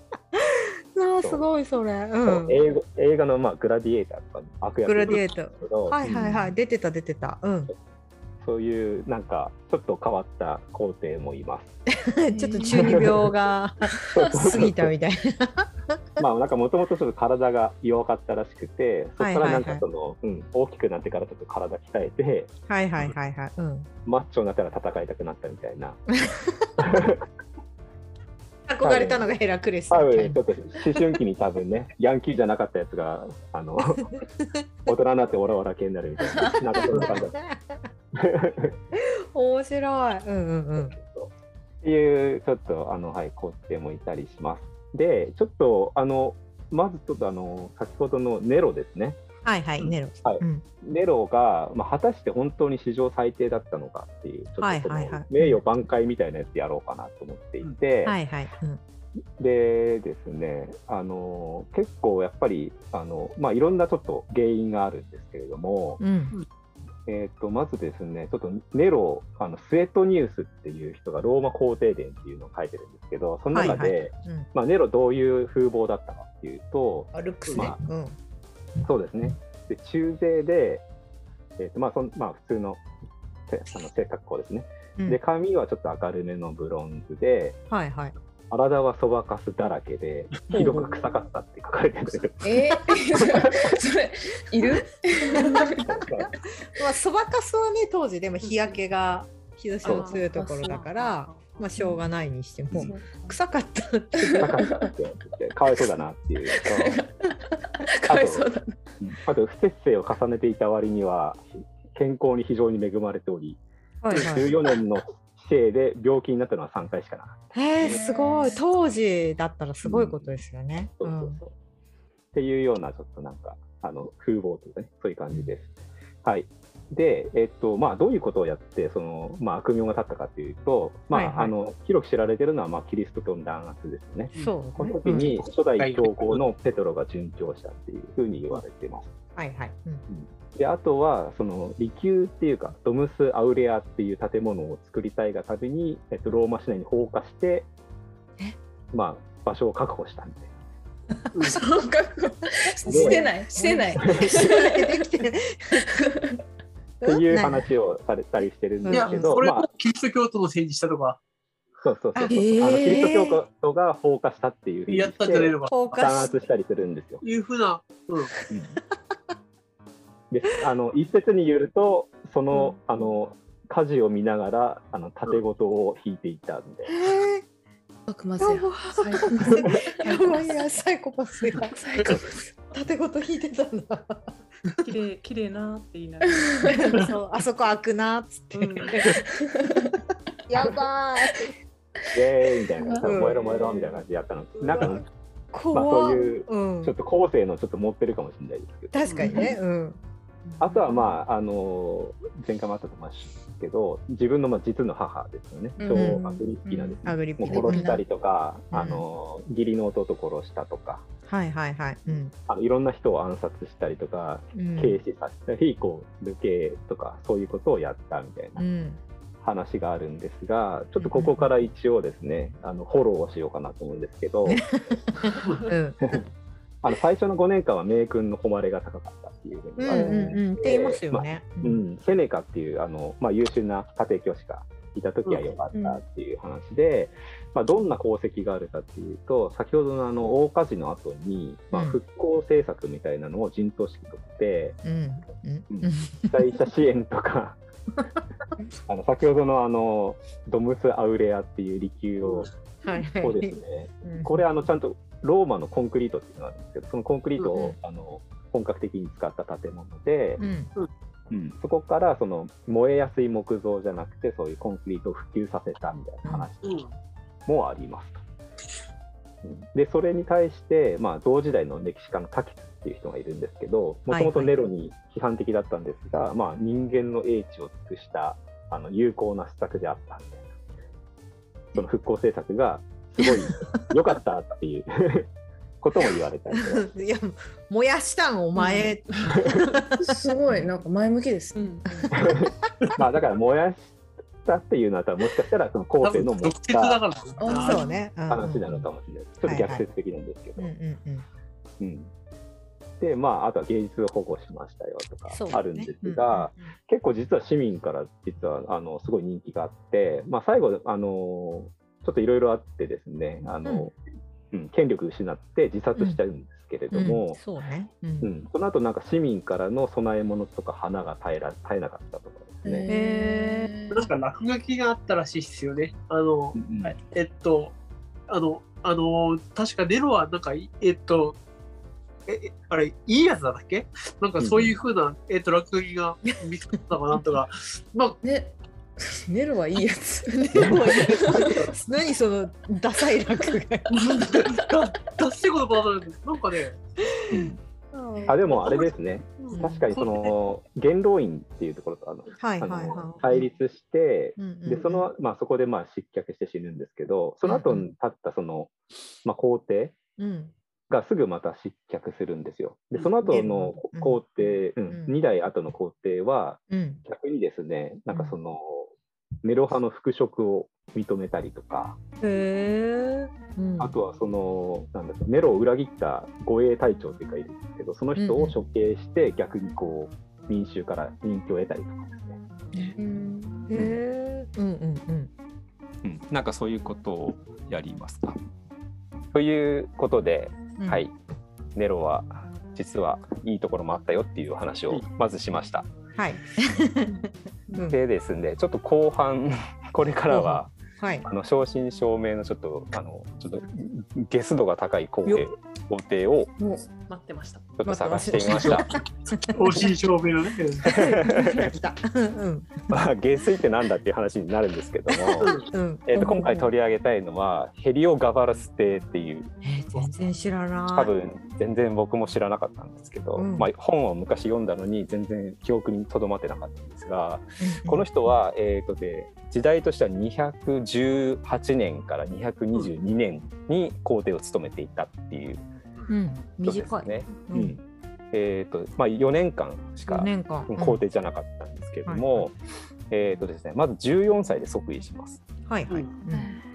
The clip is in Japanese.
ああ、すごいそれ。うん。映画映画のまあグラディエーターとかの悪役グラディエーターなんですけどはいはいはい、出てた出てた。うん。そういうなんかちょっと変わった皇帝もいますちょっと中二病 が過ぎたみたい まあなんかもともとちょっと体が弱かったらしくてそこからなんはかいはいはいその、うん、大きくなってからちょっと体鍛えてな。はいはいはいはい。うん。マッチョになったら戦いたくなったみたいな憧れたのがヘラクレスみ多たいな分ちょっと思春期に多分ね、 ヤンキーじゃなかったやつが、あの大人になってオラオラ系になるみたいな、なんかそんな感じだった面白い。うんうんうん。っていう、ちょっと、あのはい、工程もいたりします。で、ちょっと、あのまずちょっとあの、先ほどのネロですね、はいはい、ネロ。はいうんネロが、まあ、果たして本当に史上最低だったのかっていう、ちょっとその、はいはいはい名誉挽回みたいなやつやろうかなと思っていて。はいはい。うんでですね、あの結構やっぱりあの、まあ、いろんなちょっと原因があるんですけれども、うん。えー、とまずですね、ちょっとネロ、あのスエトニウスっていう人がローマ皇帝伝っていうのを書いてるんですけど、その中はで、いはうんまあ、ネロ、どういう風貌だったかっていうと、あルックスねま。うん。そうですね、で中世で、えーとまあそんまあ、普通のせあの性格好ですね、うんで、髪はちょっと明るめのブロンズで、はいはい。体はそばかすだらけで、ひどく臭かったって書かれてるんですけど、えーそれいる？まあ、そばかすはね、当時でも日焼けが日差しの強いところだから、まあ、しょうがないにしても、臭かったっていう臭かったって言って、かわいそうだなっていう。そうかわいそうだ。あと不節制を重ねていた割には健康に非常に恵まれており、はいはい、 14年の死刑で病気になったのは3回しかなかっえー、すごい当時だったらすごいことですよね。た、うそうんそうそうっていうようなちょっとなんかあの風貌というかねそういう感じです。はいでえっとまあ、どういうことをやってその、まあ、悪名が立ったかというと、まあはいはいあの広く知られているのは、まあ、キリスト教の弾圧ですよね。そうこねの時に初代教皇のペトロが殉教したっていうふうに言われています。はいはい。 うんであとはその利休っていうかドムス・アウレアっていう建物を作りたいがために、えっと、ローマ市内に放火してえまあ、場所を確保したんでそう覚悟してないしてない。できてる。っていう話をされたりしてるんうんですけいやど、これまあも、キリスト教徒の政治したとか、そうそうそうそう、ああのキリスへート教徒が放火したっていうふうにやっしたじゃねえてのか。フォーカ弾ス圧したりするんですよ。いうふうな、うん、であの一説によるとその,、あの火事を見ながらあの縦ごとを引いていったんで、悪魔やぜばよ。最高ぜよやばいなサイコパスが最高です縦ごと引いてたんだ綺麗綺麗なって言いながら。そうあそこ開くなっつって、うんやばいイエーイみたいな、うん燃えろ燃えろみたいな感じでやったの、なんか、まあ、怖そうっいううんちょっと後世のちょっと持ってるかもしれないですけど、確かにねうんあとは、まあ、あの前回もあったと思いますけど、自分のまあ実の母ですよね、うん超アグリッピナですねアグリもピうナ殺したりとか、うんあの義理の弟殺したとかはいはいはいうん、あのいろんな人を暗殺したりとかうん軽視させたり、こう流刑とかそういうことをやったみたいなうん話があるんですが、ちょっとここから一応ですね、あのフォローをしようかなと思うんですけどうんあの最初の5年間は名君の誉れが高かったっていうふううにん言われてて、うんうんって言いますよね。まあうん、セネカっていうあの、まあ、優秀な家庭教師がいた時は良かったっていう話で、まあ、どんな功績があるかっていうと先ほどのあの大火事の後に、まあ、うん復興政策みたいなのを陣頭指揮とって、うんうんうん被災者支援 とかあの先ほどのあのドムス・アウレアっていう利休を、はいはそうでいす。ねうんこれあのちゃんとローマのコンクリートっていうのがあるんですけどそのコンクリートうんうをんあの本格的に使った建物で、うんうんそこからその燃えやすい木造じゃなくてそういうコンクリートを普及させたみたいな話うん、もありますと。うんでそれに対して、まあ、同時代の歴史家の滝っていう人がいるんですけどもともとネロに批判的だったんですが、まあ、人間の英知を尽くしたあの有効な施策であったみたいなその復興政策がす ごい良かったっていうことも言われたりと かいや燃やしたんお前、すごい、なんか前向きです。うんまあだから燃やしたっていうのは多分もしかしたらその後多世分の直持っ接だたから。あそうね、うんうん話なのかもしれない、ちょっと逆説的なんですけど、うんうんうんうんでまああとは芸術を保護しましたよとかそうねあるんですが、結構実は市民から実はあのすごい人気があって、まあ、最後あのちょっといろいろあってですねあの、うん権力失って自殺しちゃうんですけれども、うんそうね、ううんん、その後なんか市民からの供え物とか花が絶えら絶えなかったとかですね。へなんか落書きがあったらしいっすよね。あの、うんはいえっと、あの、あの、確かネロはなんか、いえっと、え、えあれ、いいやつなんだっけなんかそういうふうな、えっと、落書きが見つかったかなんとか、 まーあ、ね、ネロはいいやつ。何そのダサい落書き出してことかわかんないけどなんかね、 あでもあれですね、うん確かにその元老院っていうところとあの、はいはいあのはい対立して、うんうんうんでその、まあ、そこでまあ失脚して死ぬんですけどその後に立ったその、まあ、皇帝うんがすぐまた失脚するんですよ。でうんその後のうん皇帝、うんうん2代後の皇帝はうん逆にですねなんかそのネロ派の復職を認めたりとかへえ、うん、あとはそのなんだろうネロを裏切った護衛隊長というかいるんですけどその人を処刑して逆にこう民衆から人気を得たりとかですね。うんへえうんうんうんうん、なんかそういうことをやりますか。ということで、うんはい、ネロは実はいいところもあったよっていうお話をまずしました。 はい、うん、でですね、ちょっと後半 これからは はいあの正真正銘のちょっとあのちょっとゲス度が高い皇帝皇帝をもう待ってました。ちょっと探してみました。惜しい証明のね。来た来たうんまあ 下水ってなんだっていう話になるんですけども。うんえっと今回取り上げたいのはヘリオ・ガバルス帝っていうえー全然知らない多分全然僕も知らなかったんですけど、うんまあ、本を昔読んだのに全然記憶にとどまってなかったんですがうんこの人は、えー、とで時代としては218年から222年に皇帝を務めていたっていううん人です短いね。ううんんえーとまあ、4年間4しか年間皇帝じゃなかったんですけれども、えーとですね、まず14歳で即位します。うんはいはい、